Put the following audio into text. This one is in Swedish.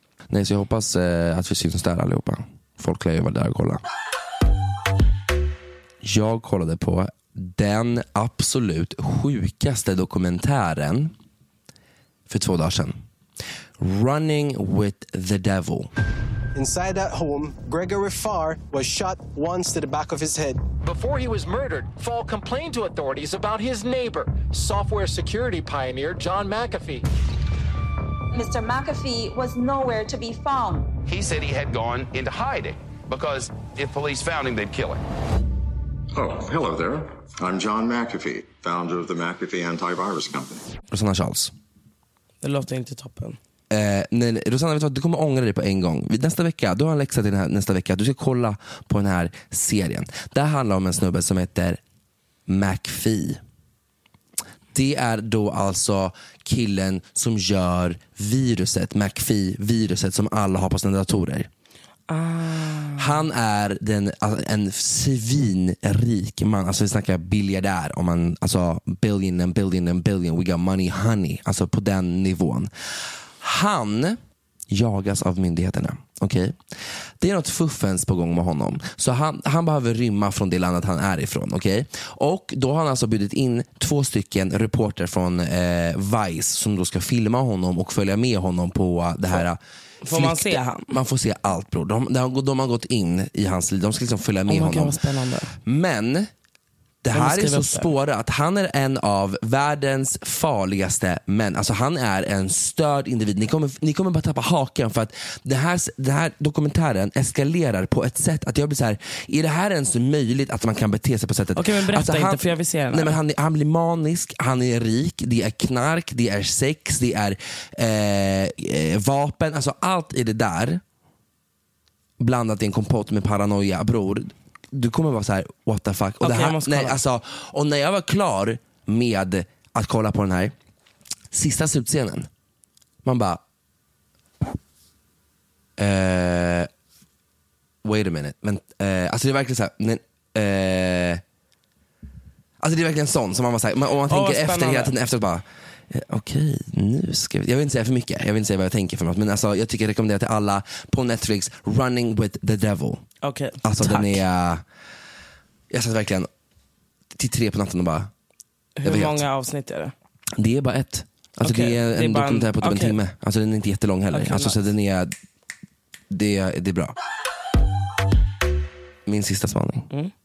Nej, så jag hoppas eh, att vi syns där allihopa. Folk lär ju vara där och kolla. Jag kollade på den absolut sjukaste dokumentären för två dagar sedan. Running with the devil. Inside that home, Gregory Farr was shot once to the back of his head. Before he was murdered, Fall complained to authorities about his neighbor, software security pioneer John McAfee. Mr. McAfee was nowhere to be found. He said he had gone into hiding because if police found him, they'd kill him. Oh, hello there. I'm John McAfee, founder of the McAfee Antivirus Company. Rosanna Charles. Det låter inte toppen. Eh, nej, nej, Rosanna, vet du, vad? du kommer ångra dig på en gång. Vid Nästa vecka, du har en läxa till den här, nästa vecka. Du ska kolla på den här serien. Det här handlar om en snubbe som heter McPhee. Det är då alltså killen som gör viruset, McPhee-viruset som alla har på sina datorer. Han är den, alltså, en svinrik man. Alltså vi snackar biljardär. Om man, alltså billion and billion and billion. We got money honey. Alltså på den nivån. Han jagas av myndigheterna. Okej. Det är något fuffens på gång med honom. Så han, han behöver rymma från det landet han är ifrån. Okej. Och Då har han alltså bjudit in två stycken reporter från eh, Vice som då ska filma honom och följa med honom på eh, det här Får man se han? Man får se allt bror. De, de, de har gått in i hans liv. De ska liksom följa med Oh my God, honom. vad spännande. Men det Jag måste här är skriva så upp det. spårat. Han är en av världens farligaste män. Alltså han är en störd individ. Ni kommer, ni kommer bara tappa hakan för att den här, den här dokumentären eskalerar på ett sätt att jag blir så här. är det här ens möjligt att man kan bete sig på sättet? Okej, men berätta Alltså, han- inte, för jag vill se den här. Nej, men han, är- han blir manisk, han är rik, det är knark, det är sex, det är eh, eh, vapen. Alltså allt i det där blandat i en kompott med paranoia, bror. Du kommer vara så här: what the fuck. Och, Okej, det jag här, måste nej, kolla. alltså, och när jag var klar med att kolla på den här sista slutscenen, man bara, eh, wait a minute. Men, eh, alltså det är verkligen så här, men, eh, alltså det är verkligen sån som man var så här, man- om man Åh, tänker efter spännande. hela tiden efteråt bara, eh, Okej, nu ska vi... Jag vill inte säga för mycket, jag vill inte säga vad jag tänker för något. Men alltså, jag tycker jag rekommenderar till alla på Netflix, Running with the devil. Okej, Alltså tack. den är... eh, Jag satt verkligen till tre på natten och bara... jag Hur vet. många avsnitt är det? Det är bara ett. Alltså Okej, det är det en är bara en- dokumentär på typ okej. en timme. Alltså den är inte jättelång heller. Okej, alltså, så den är... Det, är- det är bra. Min sista spaning Mm.